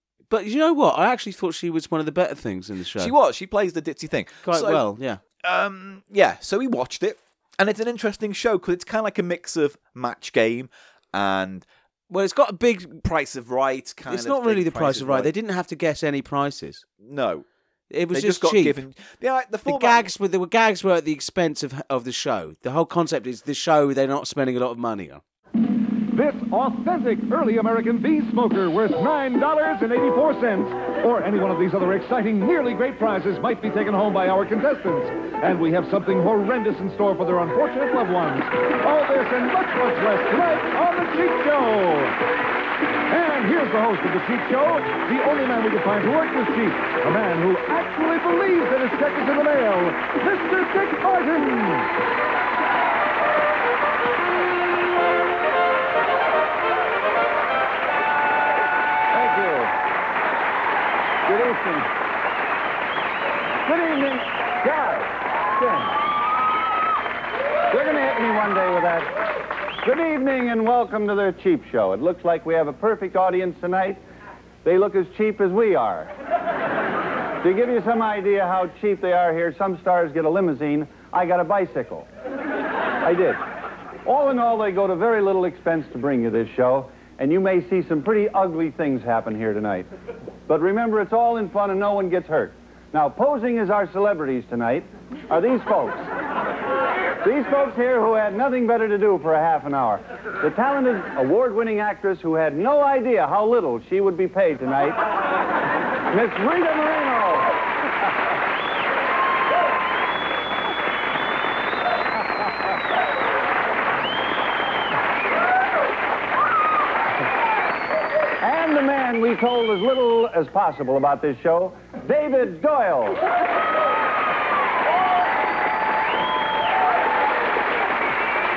But you know what? I actually thought she was one of the better things in the show. She was. She plays the ditzy thing quite So, well. Yeah. um, yeah, so we watched it, and it's an interesting show because it's kind of like a mix of match game and Well, it's got a big. Price of Right kind It's of not really thing, the price of right. They didn't have to guess any prices. No, It was they just, just, got cheap. given. Yeah, the, the format- gags were the gags were at the expense of of the show. The whole concept is the show they're not spending a lot of money on. This authentic early American bee smoker worth $9.84 or any one of these other exciting, nearly great prizes might be taken home by our contestants. And we have something horrendous in store for their unfortunate loved ones. All this and much, much less tonight on The Cheap Show. And here's the host of The Cheap Show, the only man we could find who worked with cheap, a man who actually believes that his check is in the mail, Mr. Dick Martin. Thank you. Good evening. Good evening, guys. Yeah. You're going to hit me one day with that. Good evening and welcome to the Cheap Show. It looks like we have a perfect audience tonight. They look as cheap as we are. to give you some idea how cheap they are here, some stars get a limousine. I got a bicycle. I did. All in all, they go to very little expense to bring you this show, and you may see some pretty ugly things happen here tonight. But remember, it's all in fun and no one gets hurt. Now, posing as our celebrities tonight are these folks. These folks here who had nothing better to do for a half an hour. The talented, award winning actress who had no idea how little she would be paid tonight, Miss Rita Moreno. And the man we told as little as possible about this show, David Doyle.